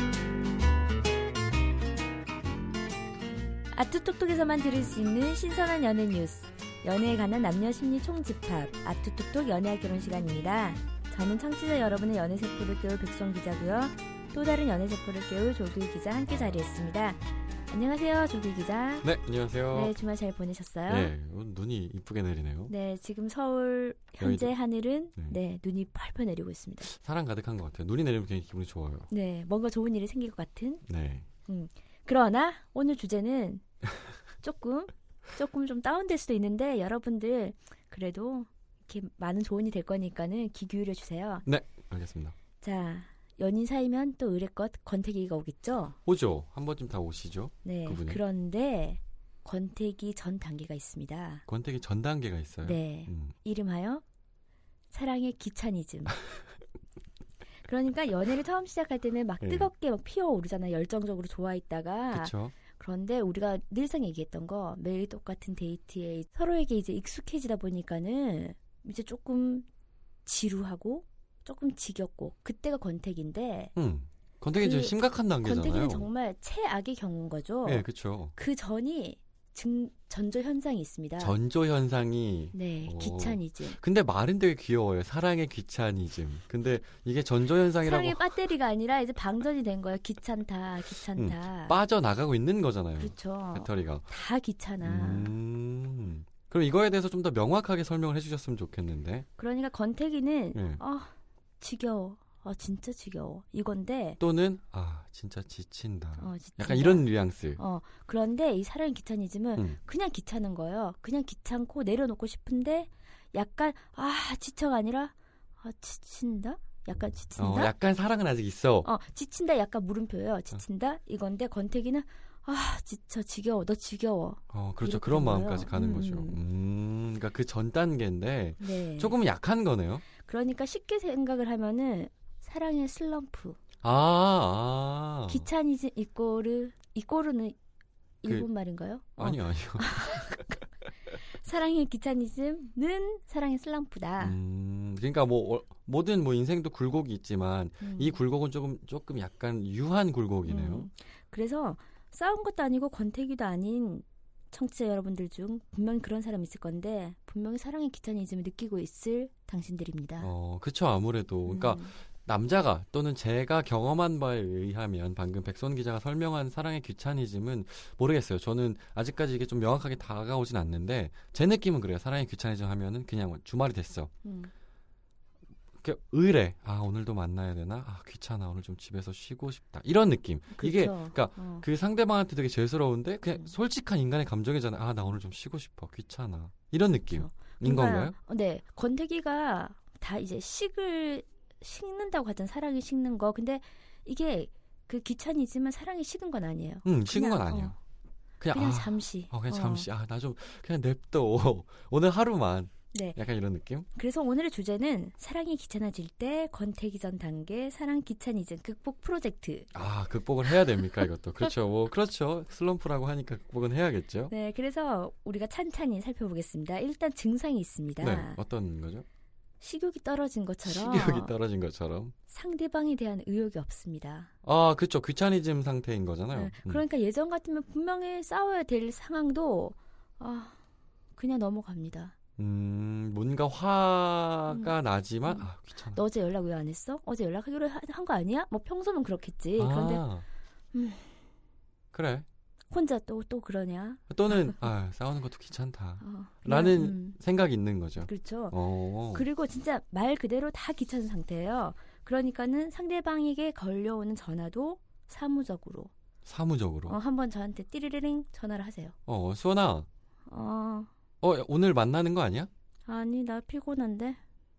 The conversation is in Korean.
아투톡톡에서만 들을 수 있는 신선한 연애 뉴스. 연애에 관한 남녀 심리 총집합 아투톡톡 연애와 결혼 시간입니다. 저는 청취자 여러분의 연애 세포를 깨울 백성 기자고요. 또 다른 연애 세포를 깨울 조규 기자 함께 자리했습니다. 안녕하세요, 조규 기자. 네, 안녕하세요. 네, 주말 잘 보내셨어요? 예, 오늘 눈이 이쁘게 내리네요. 네, 지금 서울 현재 여의도. 하늘은 네. 네, 눈이 펄펄 내리고 있습니다. 사랑 가득한 것 같아요. 눈이 내리면 굉장히 기분이 좋아요. 네, 뭔가 좋은 일이 생길 것 같은. 네. 그러나 오늘 주제는 조금 조금 좀 다운될 수도 있는데 여러분들 그래도 이렇게 많은 조언이 될 거니까는 귀 기울여 주세요. 알겠습니다. 자, 연인 사이면 또 의뢰껏 권태기가 오겠죠. 오죠? 한 번쯤 다 오시죠? 네. 그분이. 런데 권태기 전 단계가 있습니다. 권태기 전 단계가 있어요. 네. 음, 이름하여 사랑의 귀차니즘. 그러니까 연애를 처음 시작할 때는 막 예. 뜨겁게 막 피어오르잖아요. 열정적으로 좋아했다가 그쵸? 그런데 우리가 늘상 얘기했던 거 매일 똑같은 데이트에 서로에게 이제 익숙해지다 보니까는 이제 조금 지루하고 조금 지겹고 그때가 권태기인데 음. 권태기 그 좀 심각한 단계잖아요. 권태기는 정말 최악의 경우인 거죠. 예, 그쵸. 그 전이 증, 전조 현상이 있습니다. 전조 현상이. 네, 오. 귀차니즘. 근데 말은 되게 귀여워요. 사랑의 귀차니즘. 근데 이게 전조 현상이라고 사랑의 배터리가 아니라 이제 방전이 된 거예요. 귀찮다, 음, 귀찮다. 빠져나가고 있는 거잖아요. 그렇죠. 배터리가. 다 귀찮아. 음. 그럼 이거에 대해서 좀 더 명확하게 설명을 해주셨으면 좋겠는데. 그러니까 권태기는 예. 아 지겨워. 아 진짜 지겨워. 이건데 또는 아 진짜 지친다. 어, 진짜. 약간 이런 뉘앙스. 어 그런데 이 사랑의 귀차니즘은 음. 그냥 귀찮은 거예요. 그냥 귀찮고 내려놓고 싶은데 약간 아 지쳐가 아니라 아 지친다. 약간 지친다. 어, 약간 사랑은 아직 있어. 어 지친다. 약간 물음표예요. 지친다 이건데 권태기는 아 지쳐 지겨워. 너 지겨워. 어, 그렇죠. 이렇게 되는 그런 마음까지 거예요. 가는 음. 거죠. 음, 그러니까 그 전 단계인데 네. 조금 약한 거네요. 그러니까 쉽게 생각을 하면은 사랑의 슬럼프. 아, 아. 귀차니즘 이꼬르 이꼬르는 그- 일본 말인가요? 어, 아니요, 아니요. 사랑의 귀차니즘은 사랑의 슬럼프다. 음, 그러니까 뭐 어, 모든 뭐 인생도 굴곡이 있지만 음. 이 굴곡은 조금 조금 약간 유한 굴곡이네요. 음. 그래서 싸운 것도 아니고 권태기도 아닌 청취자 여러분들 중 분명히 그런 사람 있을 건데 분명히 사랑의 귀차니즘을 느끼고 있을 당신들입니다. 어, 그쵸 아무래도. 그러니까 음, 남자가 또는 제가 경험한 바에 의하면 방금 백선 기자가 설명한 사랑의 귀차니즘은 모르겠어요. 저는 아직까지 이게 좀 명확하게 다가오진 않는데 제 느낌은 그래요. 사랑의 귀차니즘 하면은 그냥 주말이 됐어. 음. 이렇게 의뢰. 아 오늘도 만나야 되나? 아 귀찮아. 오늘 좀 집에서 쉬고 싶다. 이런 느낌. 이게 그렇죠. 그러니까 어. 그 상대방한테 되게 죄스러운데 그냥 음. 솔직한 인간의 감정이잖아. 요 아 나 오늘 좀 쉬고 싶어. 귀찮아. 이런 느낌인 그렇죠. 건가요? 그러니까, 어, 네, 권태기가 다 이제 식을 식는다고 하잖아요. 사랑이 식는 거. 근데 이게 그 귀차니즘은 사랑이 식은 건 아니에요. 응, 음, 쉬는 건 그냥, 아니에요. 어, 그냥, 그냥 아, 잠시. 어, 그냥 어. 잠시. 아 나 좀 그냥 냅둬. 오늘 하루만. 네. 약간 이런 느낌? 그래서 오늘의 주제는 사랑이 귀찮아질 때 권태기 전 단계 사랑 귀차니즘 극복 프로젝트. 아 극복을 해야 됩니까 이것도 그렇죠 뭐 그렇죠 슬럼프라고 하니까 극복은 해야겠죠 네, 그래서 우리가 찬찬히 살펴보겠습니다. 일단 증상이 있습니다. 네 어떤 거죠 식욕이 떨어진 것처럼 식욕이 떨어진 것처럼 상대방에 대한 의욕이 없습니다. 아 그렇죠 귀차니즘 상태인 거잖아요 네, 음. 그러니까 예전 같으면 분명히 싸워야 될 상황도 아, 그냥 넘어갑니다. 음, 뭔가 화가 나지만 음. 아 귀찮아 너 어제 연락 왜 안 했어? 어제 연락하기로 한 거 아니야? 뭐 평소면 그렇겠지. 그런데 아, 음. 그래 혼자 또 또 그러냐? 또는 아 싸우는 것도 귀찮다 어, 그냥, 라는 음, 생각이 있는 거죠 그렇죠. 어 그리고 진짜 말 그대로 다 귀찮은 상태예요. 그러니까는 상대방에게 걸려오는 전화도 사무적으로 사무적으로 어, 한번 저한테 띠리리링 전화를 하세요. 어 수원아 어 어 오늘 만나는 거 아니야 아니 나 피곤한데